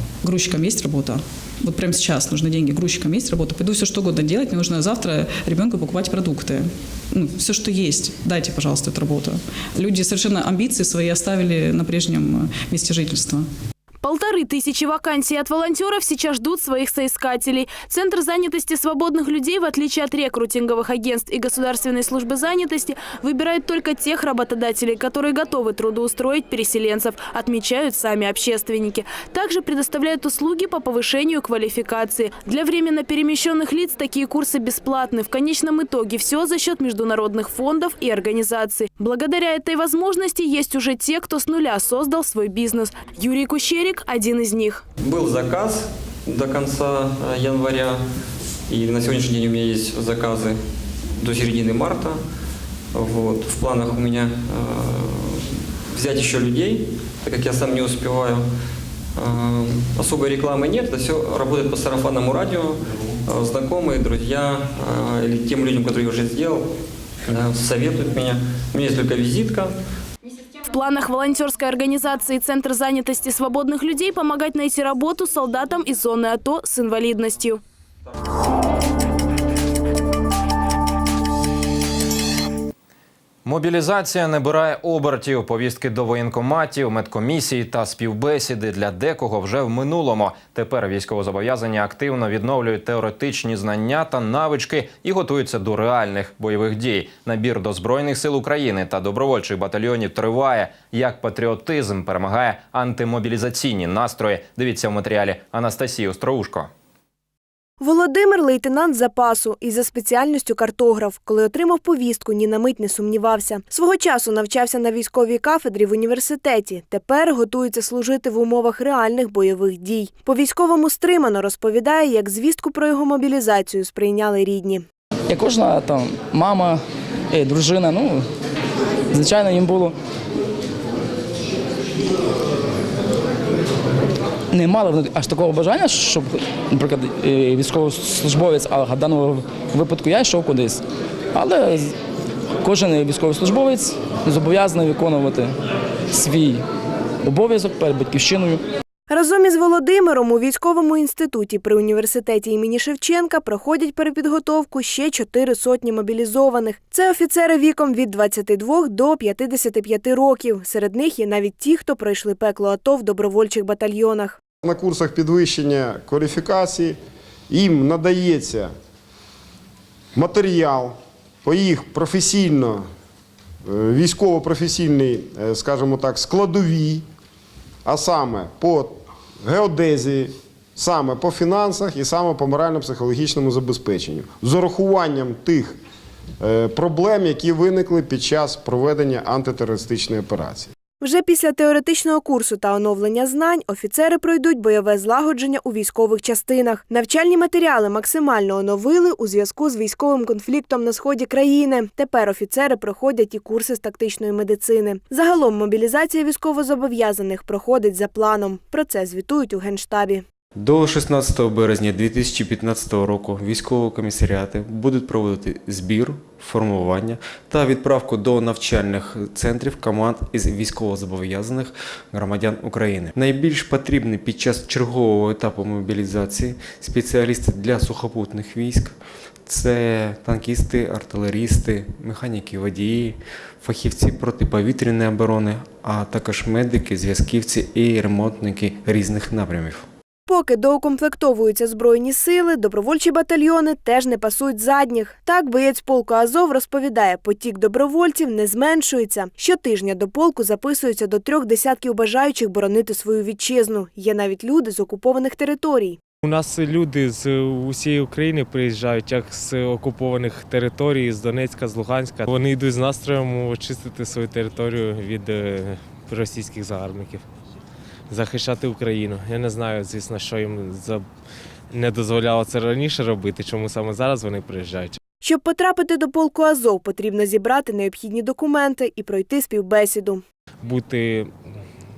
грузчикам есть работа. Вот прямо сейчас нужны деньги, грузчикам есть работа. Пойду все что угодно делать, мне нужно завтра ребенку покупать продукты. Ну, все, что есть, дайте, пожалуйста, эту работу. Люди совершенно амбиции свои оставили на прежнем месте жительства. Полторы тысячи вакансий от волонтеров сейчас ждут своих соискателей. Центр занятости свободных людей, в отличие от рекрутинговых агентств и Государственной службы занятости, выбирает только тех работодателей, которые готовы трудоустроить переселенцев, отмечают сами общественники. Также предоставляют услуги по повышению квалификации. Для временно перемещенных лиц такие курсы бесплатны. В конечном итоге все за счет международных фондов и организаций. Благодаря этой возможности есть уже те, кто с нуля создал свой бизнес. Юрий Кущерик – один из них. Был заказ до конца э, января, и на сегодняшний день у меня есть заказы до середины марта. Вот. В планах у меня э, взять еще людей, так как я сам не успеваю. Э, особой рекламы нет, это все работает по сарафанному радио. Э, знакомые, друзья э, или тем людям, которые я уже сделал, э, советуют меня. У меня есть только визитка, планах волонтерской организации «Центр занятости свободных людей» помогать найти работу солдатам из зоны АТО с инвалидностью. Мобілізація набирає обертів. Повістки до воєнкоматів, медкомісій та співбесіди для декого вже в минулому. Тепер військовозобов'язані активно відновлюють теоретичні знання та навички і готуються до реальних бойових дій. Набір до збройних сил України та добровольчих батальйонів триває. Як патріотизм перемагає антимобілізаційні настрої. Дивіться в матеріалі Анастасії Остроушко. Володимир лейтенант запасу і за спеціальністю картограф. Коли отримав повістку, ні на мить не сумнівався. Свого часу навчався на військовій кафедрі в університеті. Тепер готується служити в умовах реальних бойових дій. По військовому стримано розповідає, як звістку про його мобілізацію сприйняли рідні. Як кожна там мама, дружина, ну звичайно, їм було. Не мали аж такого бажання, щоб, наприклад, е, військовослужбовець, а в даному випадку я йшов кудись. Але кожен військовослужбовець зобов'язаний виконувати свій обов'язок перед батьківщиною. Разом із Володимиром у військовому інституті при університеті імені Шевченка проходять перепідготовку ще чотири сотні мобілізованих. Це офіцери віком від 22 до 55 років. Серед них є навіть ті, хто пройшли пекло АТО в добровольчих батальйонах. На курсах підвищення кваліфікації їм надається матеріал по їх професійно, е, військово-професійній, е, скажімо так, складовій, а саме по геодезії, саме по фінансах і саме по морально-психологічному забезпеченню, з урахуванням тих е, проблем, які виникли під час проведення антитерористичної операції. Вже після теоретичного курсу та оновлення знань офіцери пройдуть бойове злагодження у військових частинах. Навчальні матеріали максимально оновили у зв'язку з військовим конфліктом на сході країни. Тепер офіцери проходять і курси з тактичної медицини. Загалом мобілізація військовозобов'язаних проходить за планом. Про це звітують у генштабі. До 16 березня 2015 року військові комісаріати будуть проводити збір, формування та відправку до навчальних центрів команд із військовозобов'язаних громадян України. Найбільш потрібні під час чергового етапу мобілізації спеціалісти для сухопутних військ. Це танкісти, артилерісти, механіки, водії, фахівці протиповітряної оборони, а також медики, зв'язківці і ремонтники різних напрямів. Поки доукомплектовуються збройні сили, добровольчі батальйони теж не пасують задніх. Так боєць полку Азов розповідає, потік добровольців не зменшується. Щотижня до полку записуються до трьох десятків бажаючих боронити свою вітчизну. Є навіть люди з окупованих територій. У нас люди з усієї України приїжджають, як з окупованих територій, з Донецька, з Луганська. Вони йдуть з настроєм очистити свою територію від е, російських загарбників, захищати Україну. Я не знаю, звісно, що їм за- не дозволяло це раніше робити, чому саме зараз вони приїжджають. Щоб потрапити до полку Азов, потрібно зібрати необхідні документи і пройти співбесіду. Бути,